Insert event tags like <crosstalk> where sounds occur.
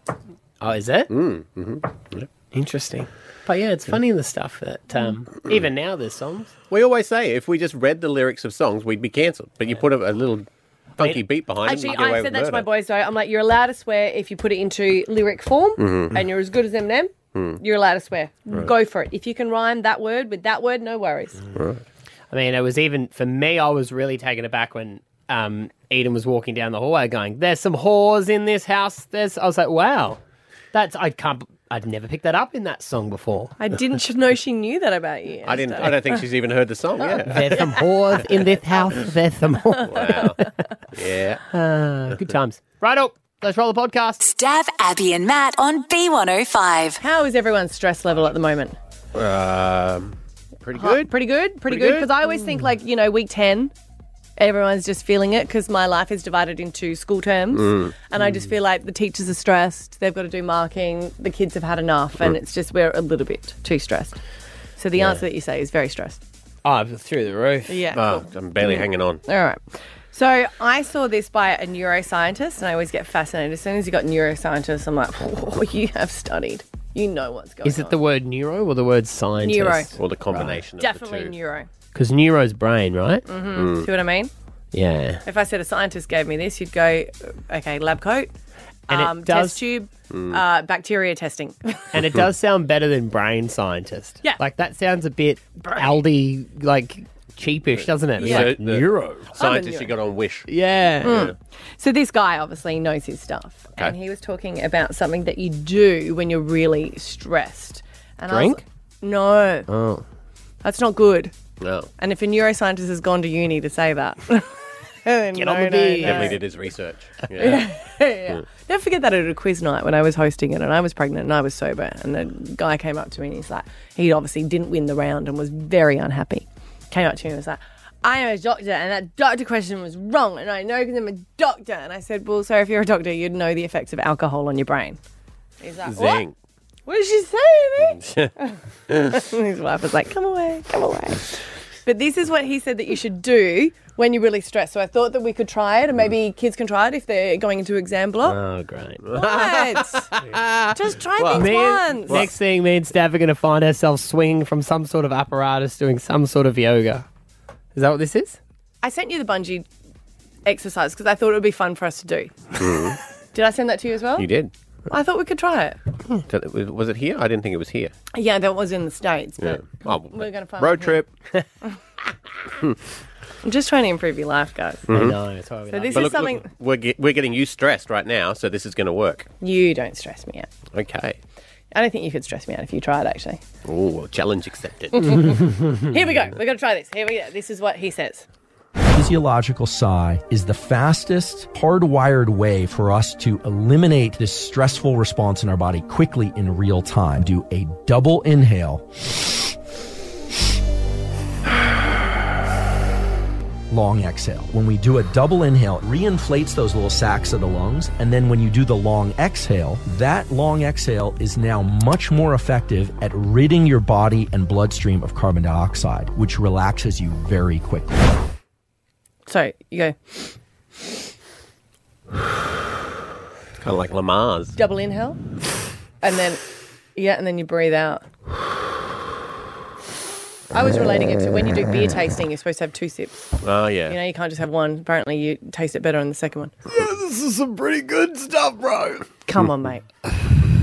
Oh, is it? Mm, mm-hmm. Yep. Interesting. But yeah, it's funny the stuff that um, Mm. even now there's songs. We always say if we just read the lyrics of songs, we'd be cancelled. But you put a, a little funky beat behind it, Actually, and you get away I with said that to my murder. boys though. I'm like, you're allowed to swear if you put it into lyric form, Mm-hmm. and you're as good as Eminem. Mm. You're allowed to swear. Go for it. If you can rhyme that word with that word, no worries. Mm-hmm. I mean, it was even for me. I was really taken aback when um, Eden was walking down the hallway, going, "There's some whores in this house." There's. I was like, "Wow, that's I can't. I'd never picked that up in that song before." I <laughs> didn't sh- know she knew that about you. I didn't. I don't think <laughs> she's even heard the <laughs> song. Yeah. There's some whores in this house. There's some whores. wow. <laughs> Yeah. Uh, good times. Right up. Let's roll the podcast. Stav, Abby, and Matt on B105. How is everyone's stress level at the moment? Um, pretty Hi- good. Pretty good. Pretty, good. good. Because I always think, like, you know, week 10, everyone's just feeling it because my life is divided into school terms. Mm. And I just feel like the teachers are stressed. They've got to do marking. The kids have had enough. And it's just, we're a little bit too stressed. So the answer that you say is very stressed. Oh, through the roof. Yeah. Oh, I'm barely hanging on. All right. So I saw this by a neuroscientist, and I always get fascinated. As soon as you got neuroscientists, I'm like, <laughs> oh, you have studied. You know what's <laughs> going on. Is it the word neuro or the word scientist? Neuro. Or the combination. Of Definitely the two. Mm. neuro. Mm-hmm. Because neuro's brain, right? See what I mean? Yeah. If I said a scientist gave me this, you'd go, okay, lab coat, And it um, does- test tube, Mm. uh, bacteria testing. and it <laughs> does sound better than brain scientist. Yeah. like that sounds a bit Aldi like cheapish, doesn't it? It's Yeah. like So the- neuro. Scientist, you got on Wish. Yeah. Hmm. so this guy obviously knows his stuff, and he was talking about something that you do when you're really stressed. And I was- Drink? Oh. no. That's not good. No. And if a neuroscientist has gone to uni to say that, <laughs> Get on the beach. Definitely did his research. Yeah. <laughs> yeah. Never forget that at a quiz night when I was hosting it and I was pregnant and I was sober. And the guy came up to me and he's like, he obviously didn't win the round and was very unhappy. Came up to me and was like, I am a doctor and that doctor question was wrong. And I know because I'm a doctor. And I said, well, so if you're a doctor, you'd know the effects of alcohol on your brain. He's like, what? Zing. What did she say, bitch? And <laughs> His wife was like, come away, come away. But this is what he said that you should do when you're really stressed. So I thought that we could try it, and maybe Mm. kids can try it if they're going into <laughs> exam block. Oh, great. What? Just try things Me and- once. next thing, me and Stav are going to find ourselves swinging from some sort of apparatus doing some sort of yoga. Is that what this is? I sent you the bungee exercise because I thought it would be fun for us to do. Hmm. Did I send that to you as well? You did. I thought we could try it. So that- was- Was Hmm. it here? I didn't think it was here. Yeah, that was in the States, Yeah. but Oh, We're gonna find road one trip. <laughs> Hmm. I'm just trying to improve your life, guys. I know. That's why we love it. So this Mm-hmm. But is look, something look, we're get, we're getting you stressed right now, so this is going to work. you don't stress me out. Okay. I don't think you could stress me out if you tried, actually. Oh, well, <laughs> challenge accepted. Here we go. We're going to try this. Here we go. This is what he says. Physiological sigh is the fastest, hardwired way for us to eliminate this stressful response in our body quickly in real time. Do a double inhale. Long exhale. When we do a double inhale, it reinflates those little sacs of the lungs. And then when you do the long exhale, that long exhale is now much more effective at ridding your body and bloodstream of carbon dioxide, which relaxes you very quickly. So you go kind of like Lamar's. double inhale, and then yeah, and then you breathe out. I was relating it to when you do beer tasting, you're supposed to have two sips. Oh, yeah. You know, you can't just have one. Apparently, you taste it better on the second one. this is some pretty good stuff, bro. Come on, mate.